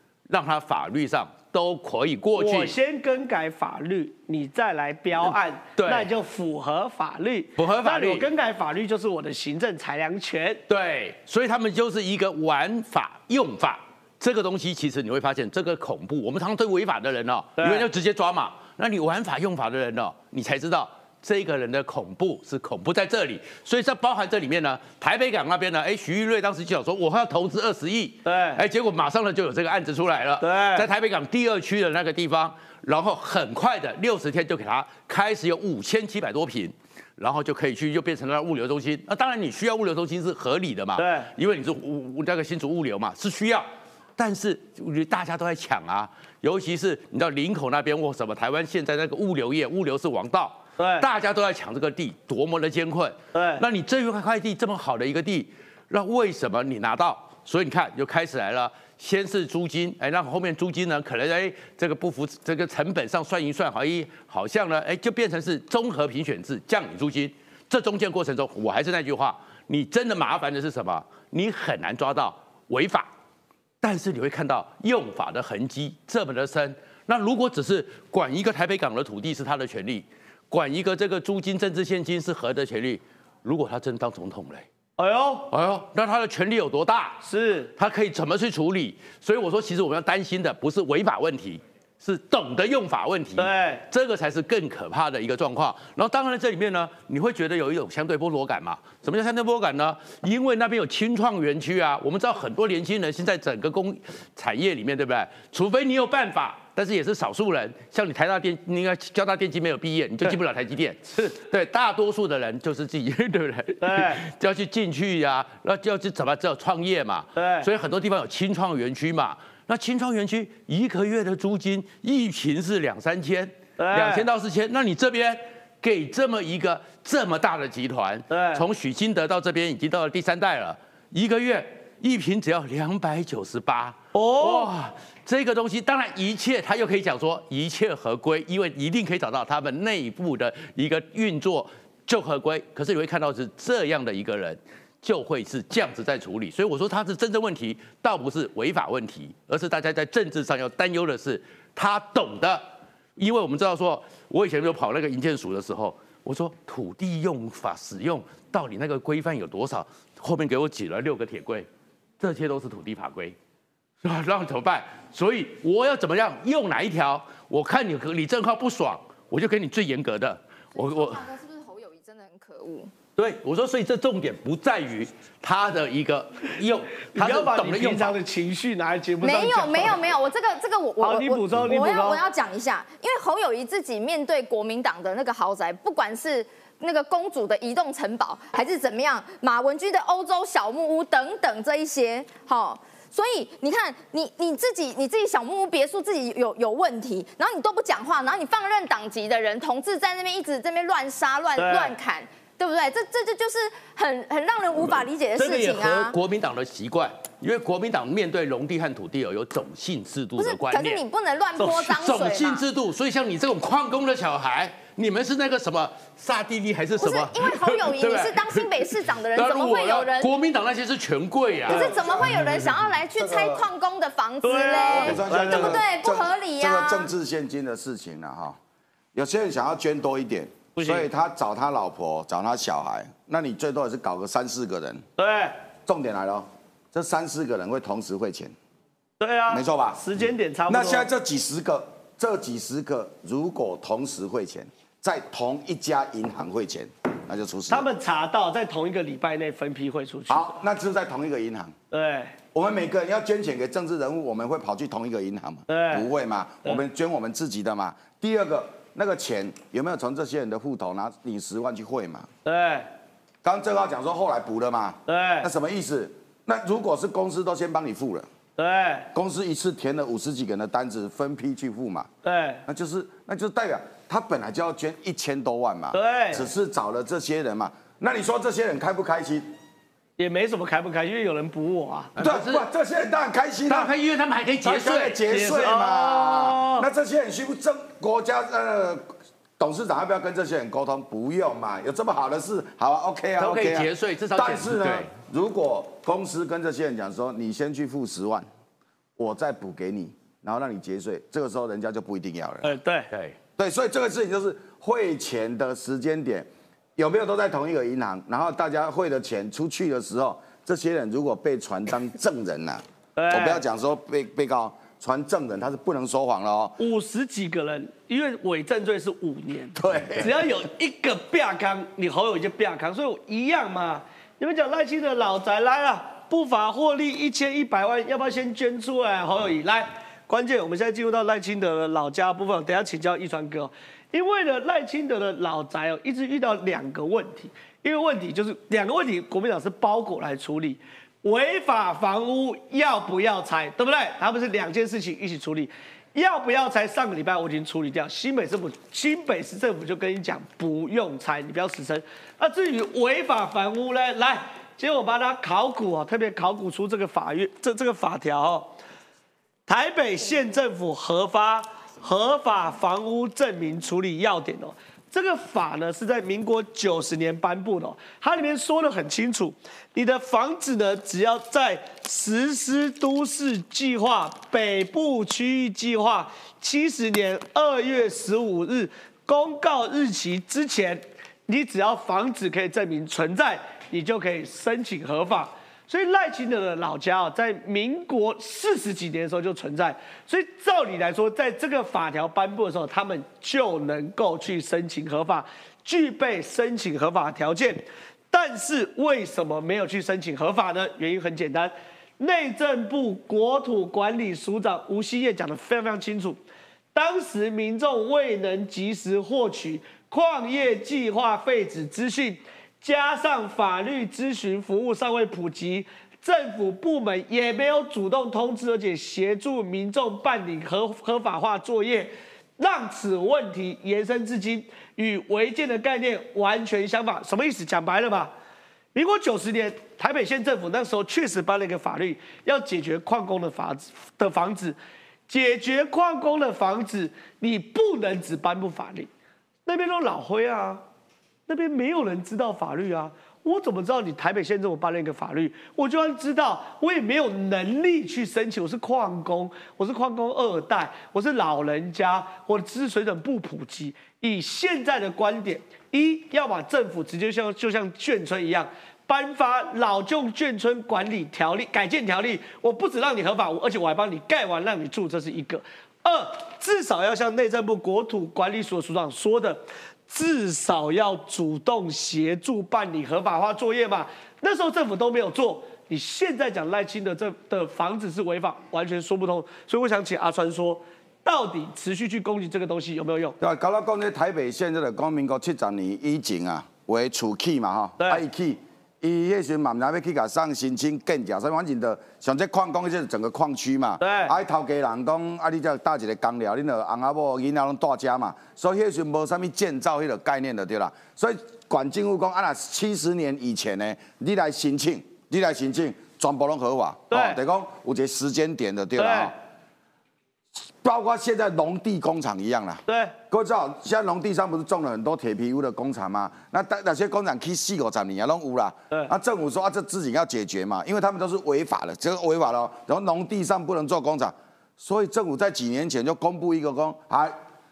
让他法律上。都可以过去。我先更改法律，你再来标案，对那就符合法律。符合法律。我更改法律就是我的行政裁量权。对，所以他们就是一个玩法用法。这个东西其实你会发现，这个恐怖。我们常常对违法的人哦，你们就直接抓嘛。那你玩法用法的人哦，你才知道。这个人的恐怖是恐怖在这里，所以这包含这里面呢。台北港那边呢，哎，徐玉瑞当时就想说，我要投资二十亿，对，哎，结果马上呢就有这个案子出来了，对，在台北港第二区的那个地方，然后很快的六十天就给他开始有五千七百多平，然后就可以去就变成了物流中心。那当然你需要物流中心是合理的嘛，对，因为你是物那个新竹物流嘛是需要，但是我觉得大家都在抢啊，尤其是你知道林口那边或什么台湾现在那个物流业，物流是王道。对，大家都在抢这个地，多么的艰困。对，那你这一块地这么好的一个地，那为什么你拿到？所以你看，就开始来了。先是租金，哎，那后面租金呢，可能哎，这个不符这个成本上算一算，好一好像呢，哎，就变成是综合评选制降你租金。这中间过程中，我还是那句话，你真的麻烦的是什么？你很难抓到违法，但是你会看到用法的痕迹这么的深。那如果只是管一个台北港的土地是他的权利，管一个这个租金、政治现金是何的权利？如果他真当总统嘞？哎呦，哎呦，那他的权力有多大？是他可以怎么去处理？所以我说，其实我们要担心的不是违法问题，是懂得用法问题。对，这个才是更可怕的一个状况。然后，当然这里面呢，你会觉得有一种相对剥夺感嘛？什么叫相对剥夺感呢？因为那边有清创园区啊，我们知道很多年轻人现在整个工产业里面，对不对？除非你有办法。但是也是少数人，像你台大电，你应该交大电机没有毕业，你就进不了台积电。是对，大多数的人就是自己，对不对？对，就要去进去呀，那就要去怎么只有创业嘛。对，所以很多地方有清创园区嘛。那清创园区一个月的租金一平是两三千，两千到四千。那你这边给这么一个这么大的集团，对，从许金德到这边已经到了第三代了，一个月。一平只要两百九十八哦，哇，这个东西当然一切他又可以讲说一切合规，因为一定可以找到他们内部的一个运作就合规。可是你会看到是这样的一个人，就会是这样子在处理。所以我说他是真正问题，倒不是违法问题，而是大家在政治上要担忧的是他懂得。因为我们知道说，我以前就跑那个营建署的时候，我说土地用法使用到底那个规范有多少？后面给我举了六个铁柜。这些都是土地法规，那怎么办？所以我要怎么样用哪一条？我看你和李正浩不爽，我就给你最严格的。我我是不是侯友谊真的很可恶？对，我说，所以这重点不在于他的一个用，他要把你平常的情绪拿来节目上没有没有没有，我这个这个我我我我要我要讲一下，因为侯友谊自己面对国民党的那个豪宅，不管是。那个公主的移动城堡还是怎么样？马文君的欧洲小木屋等等这一些，好，所以你看，你你自己你自己小木屋别墅自己有有问题，然后你都不讲话，然后你放任党籍的人同志在那边一直这边乱杀乱乱砍，对不对？这这这就是很很让人无法理解的事情啊！和国民党的习惯，因为国民党面对农地和土地有有种姓制度的观念，可是你不能乱泼脏水种姓制度，所以像你这种矿工的小孩。你们是那个什么萨蒂利还是什么？因为侯友谊 你是当新北市长的人，怎么会有人？国民党那些是权贵啊！可是怎么会有人想要来去拆矿工的房子嘞？对不对？不合理呀！这个政治现金的事情了，哈，有些人想要捐多一点，所以他找他老婆，找他小孩，那你最多也是搞个三四个人。对，重点来了，这三四个人会同时汇钱。对啊，没错吧？时间点差不多。那现在这几十个，这几十个如果同时汇钱。在同一家银行汇钱，那就出事。他们查到在同一个礼拜内分批汇出去。好，那就是在同一个银行。对，我们每个人要捐钱给政治人物，我们会跑去同一个银行吗？对，不会嘛，我们捐我们自己的嘛。第二个，那个钱有没有从这些人的户头拿领十万去汇嘛？对。刚正浩讲说后来补了嘛？对。那什么意思？那如果是公司都先帮你付了，对，公司一次填了五十几个人的单子，分批去付嘛？对，那就是那就代表。他本来就要捐一千多万嘛，对，只是找了这些人嘛。那你说这些人开不开心？也没什么开不开心，因为有人补我啊。对，不，这些人当然开心当然，因为他们还可以节税，节税嘛。那这些人需不政国家呃董事长要不要跟这些人沟通？不用嘛，有这么好的事，好啊，OK 啊，OK 啊。节税，至少。但是呢，如果公司跟这些人讲说，你先去付十万，我再补给你，然后让你节税，这个时候人家就不一定要了。哎，对对。对，所以这个事情就是汇钱的时间点有没有都在同一个银行，然后大家汇的钱出去的时候，这些人如果被传当证人呐，我不要讲说被被告传证人，他是不能说谎了哦。五十几个人，因为伪证罪是五年，对，只要有一个变康，你侯友就变康，所以一样嘛。你们讲赖清德老宅来了，不法获利一千一百万，要不要先捐出来？侯友谊来。关键，我们现在进入到赖清德的老家部分，等下请教易川哥。因为呢，赖清德的老宅哦，一直遇到两个问题。一个问题就是两个问题，国民党是包裹来处理，违法房屋要不要拆，对不对？他们是两件事情一起处理，要不要拆？上个礼拜我已经处理掉，新北政府新北市政府就跟你讲不用拆，你不要死撑。那至于违法房屋呢？来，今天我帮他考古哦，特别考古出这个法律这这个法条哦。台北县政府核发合法房屋证明处理要点哦，这个法呢是在民国九十年颁布的，它里面说的很清楚，你的房子呢只要在实施都市计划北部区域计划七十年二月十五日公告日期之前，你只要房子可以证明存在，你就可以申请合法。所以赖清德的老家啊，在民国四十几年的时候就存在，所以照理来说，在这个法条颁布的时候，他们就能够去申请合法，具备申请合法条件。但是为什么没有去申请合法呢？原因很简单，内政部国土管理署长吴锡业讲的非常非常清楚，当时民众未能及时获取矿业计划废止资讯。加上法律咨询服务尚未普及，政府部门也没有主动通知，而且协助民众办理合合法化作业，让此问题延伸至今，与违建的概念完全相反。什么意思？讲白了吧？民国九十年，台北县政府那时候确实颁了一个法律，要解决矿工的房子的房子，解决矿工的房子，你不能只颁布法律，那边都老灰啊。那边没有人知道法律啊，我怎么知道你台北县政府颁了一个法律？我就算知道，我也没有能力去申请。我是矿工，我是矿工二代，我是老人家，我的知识水准不普及。以现在的观点，一要把政府直接像就像眷村一样颁发老旧眷村管理条例、改建条例，我不止让你合法，而且我还帮你盖完让你住，这是一个。二至少要像内政部国土管理所署长说的。至少要主动协助办理合法化作业嘛？那时候政府都没有做，你现在讲赖清德这的房子是违法，完全说不通。所以我想请阿川说，到底持续去攻击这个东西有没有用？对，搞到讲这台北现在的光民国七十年以前啊，为储气嘛哈，对。伊迄时嘛唔知要去甲上申请建设，所以反正就像这矿工就是整个矿区嘛。对。啊，头家人讲，啊，你再搭一个工寮，恁就翁仔某囡仔拢住家嘛，所以迄时无啥物建造迄个概念的对啦。所以管政府讲，啊，那七十年以前呢，你来申请，你来申请，全部拢合法。对。等于讲有一个时间点的对啦。包括现在农地工厂一样啦，对，各位知道，现在农地上不是种了很多铁皮屋的工厂吗？那那那些工厂去四五十年啊，拢有啦。对，那政府说啊，这自己要解决嘛，因为他们都是违法的，这个违法了。然后农地上不能做工厂，所以政府在几年前就公布一个公，啊，